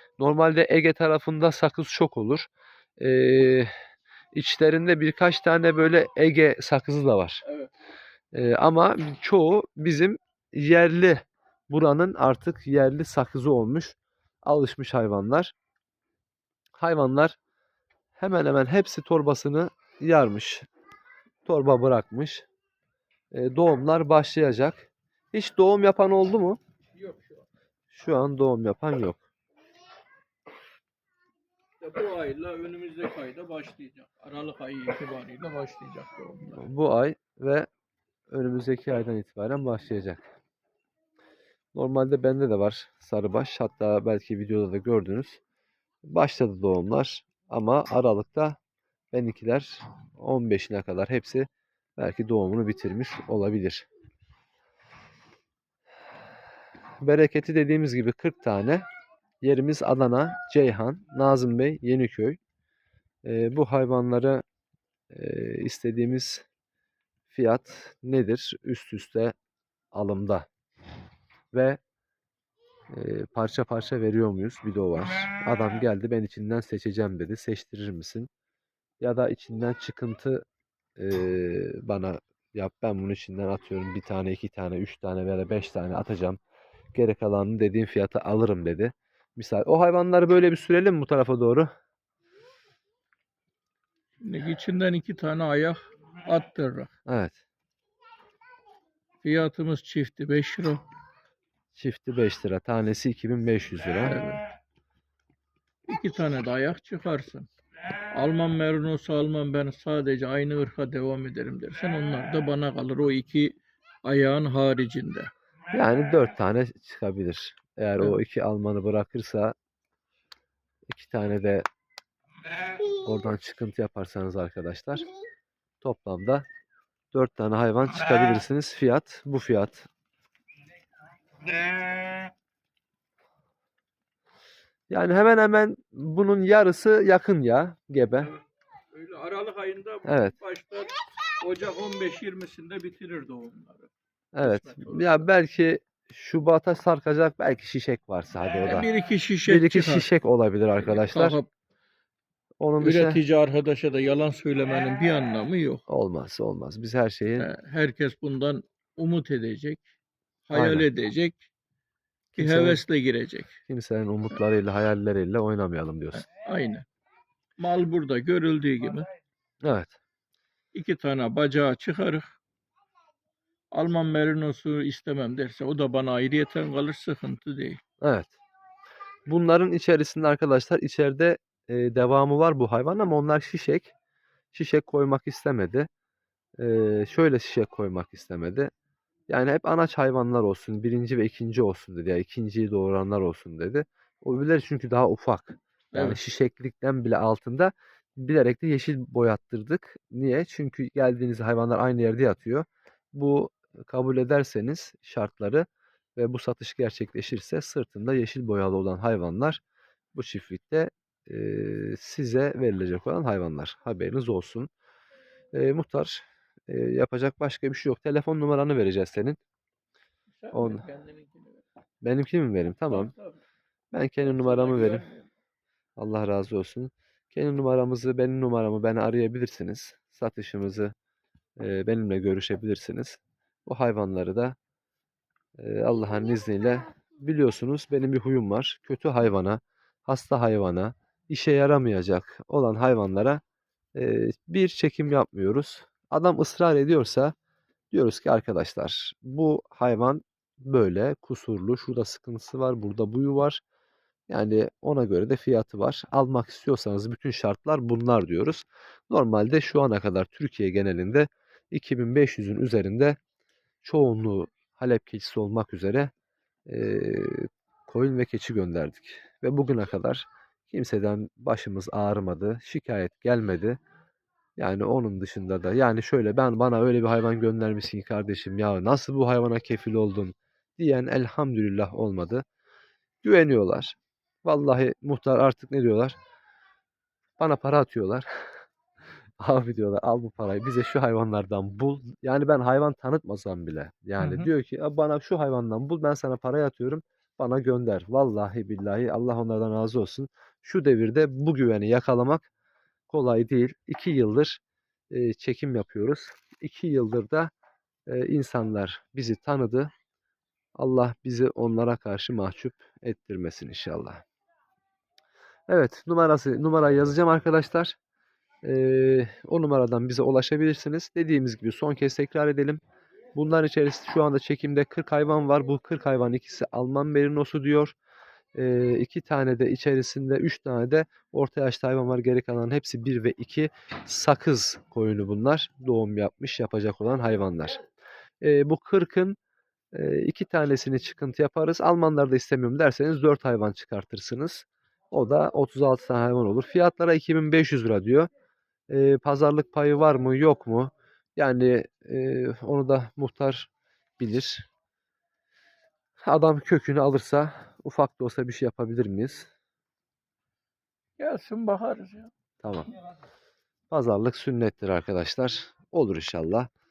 Normalde Ege tarafında sakız çok olur. E, içlerinde birkaç tane böyle Ege sakızı da var. Evet. Ee, ama çoğu bizim yerli buranın artık yerli sakızı olmuş alışmış hayvanlar. Hayvanlar hemen hemen hepsi torbasını yarmış. Torba bırakmış. Ee, doğumlar başlayacak. Hiç doğum yapan oldu mu? Yok şu an. Şu an doğum yapan yok. Bu ayla önümüzdeki ayda başlayacak. Aralık ayı itibariyle başlayacak doğumlar. Bu ay ve önümüzdeki aydan itibaren başlayacak. Normalde bende de var sarıbaş. Hatta belki videoda da gördünüz. Başladı doğumlar ama Aralık'ta benimkiler 15'ine kadar hepsi belki doğumunu bitirmiş olabilir. Bereketi dediğimiz gibi 40 tane. Yerimiz Adana, Ceyhan, Nazım Bey, Yeniköy. Ee, bu hayvanları e, istediğimiz fiyat nedir? Üst üste alımda. Ve e, parça parça veriyor muyuz? Bir de o var. Adam geldi ben içinden seçeceğim dedi. Seçtirir misin? Ya da içinden çıkıntı e, bana yap ben bunun içinden atıyorum bir tane, iki tane, üç tane veya beş tane atacağım. Geri kalanını dediğim fiyata alırım dedi. Misal o hayvanları böyle bir sürelim bu tarafa doğru? İçinden iki tane ayak attırır. Evet. Fiyatımız çifti 5 lira. Çifti 5 lira. Tanesi 2500 lira. Evet. İki tane de ayak çıkarsın. Alman merinosu almam ben sadece aynı ırka devam ederim dersen onlar da bana kalır o iki ayağın haricinde. Yani 4 tane çıkabilir. Eğer o Evet. iki Almanı bırakırsa iki tane de oradan çıkıntı yaparsanız arkadaşlar toplamda 4 tane hayvan çıkabilirsiniz. Fiyat bu fiyat. Yani hemen hemen bunun yarısı yakın ya gebe. Öyle Aralık ayında Evet. başlar Ocak 15-20'sinde bitirir doğumları. Evet. Ya belki Şubat'a sarkacak belki şişek varsa hadi o da. Bir iki şişe Bir iki çıkar. şişek olabilir arkadaşlar. Kalkıp Onun dışında üretici arkadaşa da yalan söylemenin bir anlamı yok. olmaz olmaz. Biz her şeyi He, Herkes bundan umut edecek, hayal Aynen. edecek ki Kimsenin- hevesle girecek. kimsenin umutlarıyla, hayalleriyle oynamayalım diyorsun. Aynen. Mal burada görüldüğü gibi Evet. iki tane bacağı çıkarır. Alman merinosu istemem derse o da bana ayrıyeten kalır sıkıntı değil. Evet. Bunların içerisinde arkadaşlar içeride e, devamı var bu hayvan ama onlar şişek. Şişek koymak istemedi. E, şöyle şişek koymak istemedi. Yani hep anaç hayvanlar olsun. Birinci ve ikinci olsun dedi. Ya ikinciyi doğuranlar olsun dedi. O öbürleri çünkü daha ufak. Yani Evet. şişeklikten bile altında. bilerek de yeşil boyattırdık. Niye? Çünkü geldiğiniz hayvanlar aynı yerde yatıyor. Bu kabul ederseniz şartları ve bu satış gerçekleşirse sırtında yeşil boyalı olan hayvanlar bu çiftlikte e, size verilecek olan hayvanlar. Haberiniz olsun. E, muhtar e, yapacak başka bir şey yok. Telefon numaranı vereceğiz senin. Sen On-. Benimkini mi vereyim? Tamam. Tabii, tabii. Ben kendi numaramı vereyim. Allah razı olsun. Kendi numaramızı, benim numaramı beni arayabilirsiniz. Satışımızı e, benimle görüşebilirsiniz. Bu hayvanları da e, Allah'ın izniyle biliyorsunuz benim bir huyum var. Kötü hayvana, hasta hayvana, işe yaramayacak olan hayvanlara e, bir çekim yapmıyoruz. Adam ısrar ediyorsa diyoruz ki arkadaşlar bu hayvan böyle kusurlu, şurada sıkıntısı var, burada buyu var. Yani ona göre de fiyatı var. Almak istiyorsanız bütün şartlar bunlar diyoruz. Normalde şu ana kadar Türkiye genelinde 2500'ün üzerinde çoğunluğu Halep keçisi olmak üzere eee koyun ve keçi gönderdik. Ve bugüne kadar kimseden başımız ağrımadı, şikayet gelmedi. Yani onun dışında da yani şöyle ben bana öyle bir hayvan göndermişsin kardeşim ya nasıl bu hayvana kefil oldun diyen elhamdülillah olmadı. Güveniyorlar. Vallahi muhtar artık ne diyorlar? Bana para atıyorlar. Abi diyorlar al bu parayı bize şu hayvanlardan bul. Yani ben hayvan tanıtmasam bile. Yani Hı hı. diyor ki "Ya bana şu hayvandan bul ben sana parayı atıyorum. Bana gönder. Vallahi billahi Allah onlardan razı olsun. Şu devirde bu güveni yakalamak kolay değil. İki yıldır e, çekim yapıyoruz. İki yıldır da e, insanlar bizi tanıdı. Allah bizi onlara karşı mahcup ettirmesin inşallah. Evet, numarası numarayı yazacağım arkadaşlar. Ee, o numaradan bize ulaşabilirsiniz. Dediğimiz gibi son kez tekrar edelim. Bunların içerisinde şu anda çekimde 40 hayvan var. Bu 40 hayvan ikisi Alman merinosu diyor. Ee, iki tane de içerisinde 3 tane de orta yaşlı hayvan var. Geri kalan hepsi 1 ve 2 sakız koyunu bunlar. Doğum yapmış yapacak olan hayvanlar. Ee, bu 40'ın e, iki tanesini çıkıntı yaparız. Almanlar da istemiyorum derseniz 4 hayvan çıkartırsınız. O da 36 tane hayvan olur. Fiyatlara 2500 lira diyor. Ee, pazarlık payı var mı yok mu? Yani e, onu da muhtar bilir. Adam kökünü alırsa ufak da olsa bir şey yapabilir miyiz? Gelsin bakarız ya. Tamam. Pazarlık sünnettir arkadaşlar. Olur inşallah.